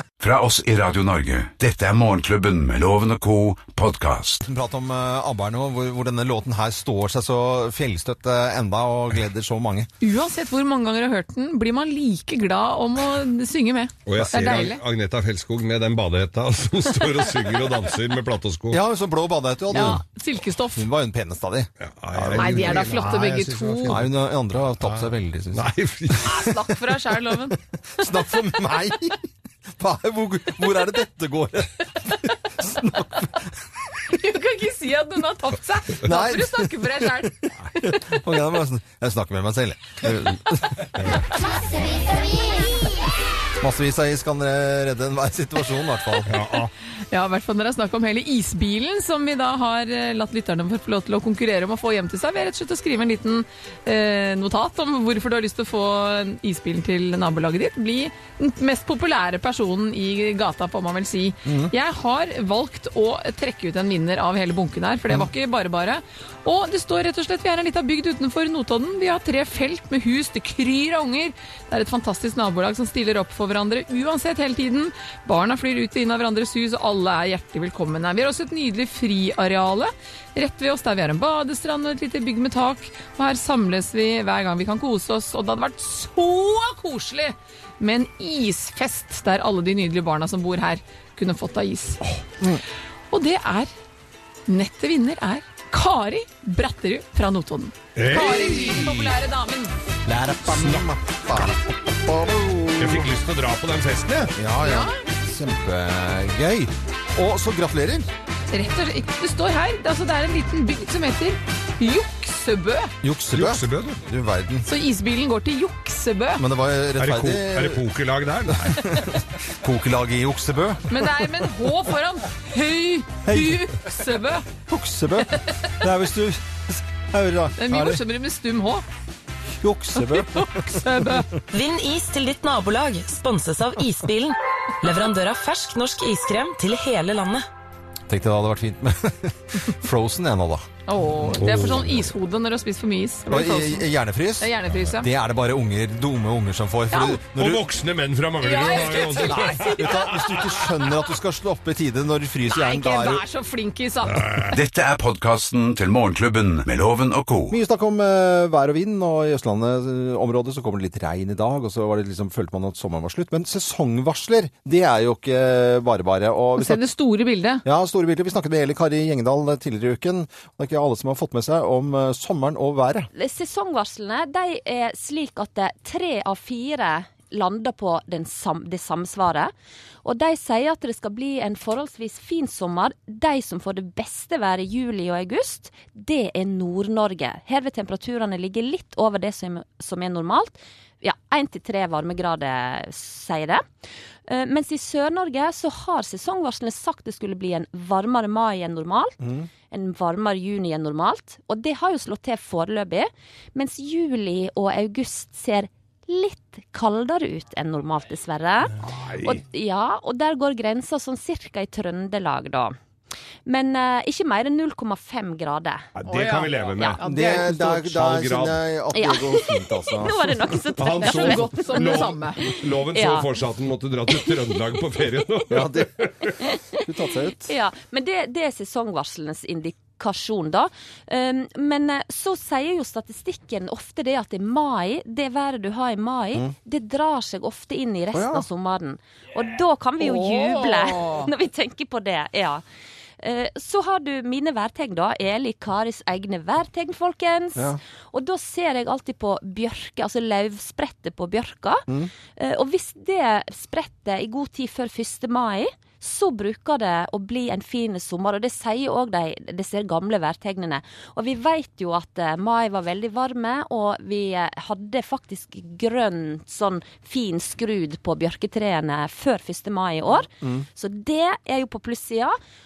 Fra oss i Radio Norge, dette er Morgenklubben med Loven og Co. podkast. prat om uh, ABBA nå, hvor, hvor denne låten her står seg så fjellstøtt eh, enda og gleder så mange. Uansett hvor mange ganger jeg har hørt den, blir man like glad om å synge med. Og jeg det ser er deilig. Ag- Agneta Fjeldskog med den badehetta som står og synger og danser med platesko. Ja, så blå badehette du hadde. Ja, hun. Silkestoff. Hun var jo den peneste av de. Nei, de er da flotte begge to. Nei, hun eh, andre har tapt seg veldig, synes jeg. Nei, fy Snakk for deg sjæl, Loven. Snakk for meg! Hva er- Hvor, hvor er det dette går? Du kan ikke si at noen har tapt seg. Da Nei. får du snakke for deg sjæl. Ok, da må jeg sn- jeg snakker med meg selv. jeg. Massevis av ris. Massevis av is kan eh, redde enhver situasjon, i hvert fall. Ja, i hvert fall når det er snakk om hele isbilen, som vi da har eh, latt lytterne få lov til å konkurrere om å få hjem til seg. Vi har rett og slett å skrive en liten eh, notat om hvorfor du har lyst til å få isbilen til nabolaget ditt. Bli den mest populære personen i gata, får man vel si. Jeg har valgt å trekke ut en vinner av hele bunken her, for det var ikke bare bare. Og det står rett og slett, vi er en liten bygd utenfor Notodden. Vi har tre felt med hus, det kryr av unger. Det er et fantastisk nabolag som stiller opp for hverandre uansett hele tiden. Barna flyr ut og inn av hverandres hus, og alle er hjertelig velkommen her. Vi har også et nydelig friareale rett ved oss, der vi har en badestrand og et lite bygg med tak. Og her samles vi hver gang vi kan kose oss, og det hadde vært så koselig med en isfest der alle de nydelige barna som bor her, kunne fått av is. Og det er Nettet vinner er Kari Bratterud fra Notodden. Kari, den populære damen. sånn- Jeg fikk lyst til å dra på den festen, jeg. Ja, ja. Kjempegøy. Og så gratulerer. Rett og slett. Det står her. Det, altså, det er en liten bygd som heter Juksebø. Juksebø. Juksebø, du. Du verden. Så isbilen går til Juksebø. Men det var Er det, ko er det rettferdig pokerlag der? Nei. pokerlag i Juksebø. Men det er med en H foran. Høy Juksebø. Juksebø. Det er hvis du Hører da. Det er mye morsommere med stum H. Juksebø. Juksebø. Vinn is til ditt nabolag, sponses av Isbilen. Leverandør av fersk norsk iskrem til hele landet. Tenkte det hadde vært fint med Frozen ennå, da. Åh, det er for sånn ishode når du har spist for mye is. Det blir Og frossen. i- i Hjernefrys. Det er hjernefryse. Det er det bare unger, dumme unger som får. For Ja. du- når Og du, voksne menn fra Manglerud. Ja, jeg har skulle jo også- til å si. vet du, hva, hvis du ikke skjønner at du skal slå opp i tide når du fryser Nei, hjernen, ikke da er du vær så flink i sand. Dette er podkasten til Morgenklubben med Loven og co. Mye snakk om eh, vær og vind, og i Østlandet-området så kommer det litt regn i dag, og så var det liksom, følte man at sommeren var slutt. Men sesongvarsler, det er jo ikke eh, bare bare. Og vi Se det snakket, store bildet. ja, store bilder. Vi snakket med Eli Kari Gjengdal tidligere i uken. Det er ikke alle som har fått med seg om eh, sommeren og været. Sesongvarslene de er slik at det- tre av fire lander på den sam det samme svaret. Og de sier at det skal bli en forholdsvis fin sommer. De som får det beste været i juli og august, det er Nord-Norge. Her vil temperaturene ligge litt over det som, som er normalt. Ja, én til tre varmegrader, sier det. Eh, Mens i Sør-Norge så har sesongvarslene sagt det skulle bli en varmere mai enn normalt. En varmere juni enn normalt. Og det har jo slått til foreløpig. Mens juli og august ser litt kaldere ut enn normalt, dessverre. Og, ja, og der går grensa sånn cirka i Trøndelag, da. Men eh, ikke mer enn 0,5 grader. Nei, det kan vi leve med. Ja, det er ikke stort. der, der Halv grad. kjenner jeg at Ja. det går eh, fint, Nå altså. er det noe som Han treffer så meg. Godt som det Lov- samme. Loven så Ja. for seg at den måtte dra til Trøndelag på ferie nå. Ja, det skulle tatt seg ut. Ja, men det, det er sesongvarslenes indikasjon, da. Um, men eh, så sier jo statistikken ofte det at i mai, det været du har i mai, det drar seg ofte inn i resten Mm. Å, ja. av sommeren. Og da kan vi jo juble Åh. når vi tenker på det. ja. Eh, Så har du mine værtegn, da. Eli Karis egne værtegn, folkens. Ja. Og da ser jeg alltid på bjørke, altså løvsprettet på bjørka. Mm. Eh, Og hvis det sprettet i god tid før 1. mai, så bruker det å bli en fin sommer. Og det sier òg de, disse gamle værtegnene. Og vi vet jo at eh, mai var veldig varme, og vi eh, hadde faktisk grønn sånn fin skrud på bjørketreene før 1. mai i år. Så det er jo på plussida.